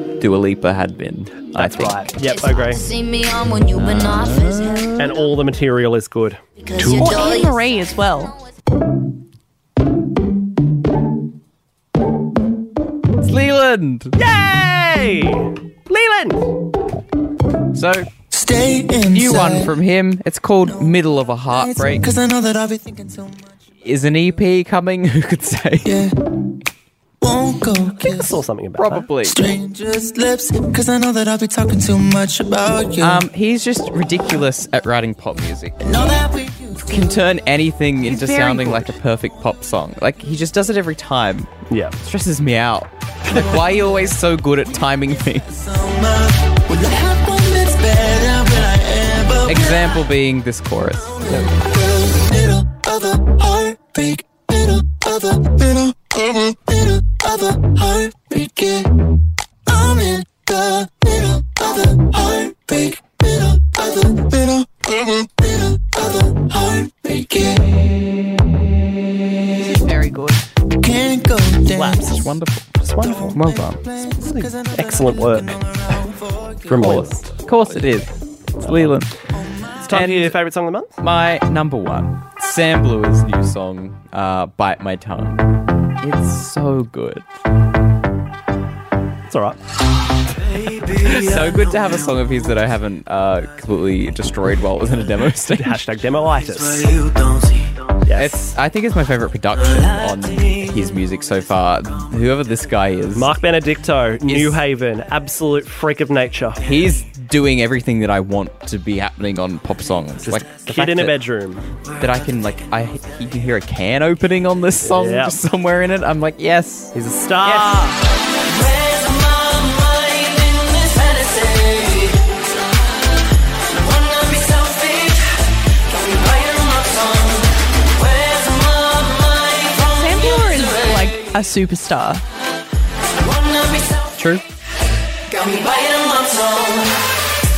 Dua Lipa had been. That's right. Yep, I agree. See me on when you've been off is And all the material is good. because your Or door Anne is Marie as well. It's Leland. Yay! Leland! So Stay inside. new one from him. It's called Middle of a Heartbreak. Cause I know that I'll be thinking too much. Is an EP coming? Who could say? Yeah. Won't go I kiss saw something about Probably. strangers' lips. Cause I know that I'll be talking too much about you. Um, he's just ridiculous at writing pop music. know that we used Can turn anything into very sounding good. like a perfect pop song. Like he just does it every time. that. Yeah. Stresses me out. Like, why are you always so good at timing things? so much. Well, I have moments, babe. Example being this chorus. Little other heartbeat, little other, little other, little other heartbeat, yeah. I'm in the little other heartbeat, little other, little other, little other heartbeat, yeah. Very good. Can't go down. It's wonderful. It's wonderful. Well done. Excellent work from Leland. Of course it is. It's Leland. It's time And- for your favourite song of the month. My number one, Sam Blue's new song, uh, Bite My Tongue. It's so good. It's all right. It's so good to have a song of his that I haven't uh, completely destroyed while it was in a demo stage. Hashtag demoitis. Yes. It's, I think it's my favorite production on his music so far. Whoever this guy is, Mark Benedicto, New Haven, absolute freak of nature. he's doing everything that I want to be happening on pop songs. like the Kid fact in a that- bedroom. that I can like I you can hear a can opening on this song Yeah. just somewhere in it. I'm like, yes, he's a Star. Sam Taylor is like a superstar. True.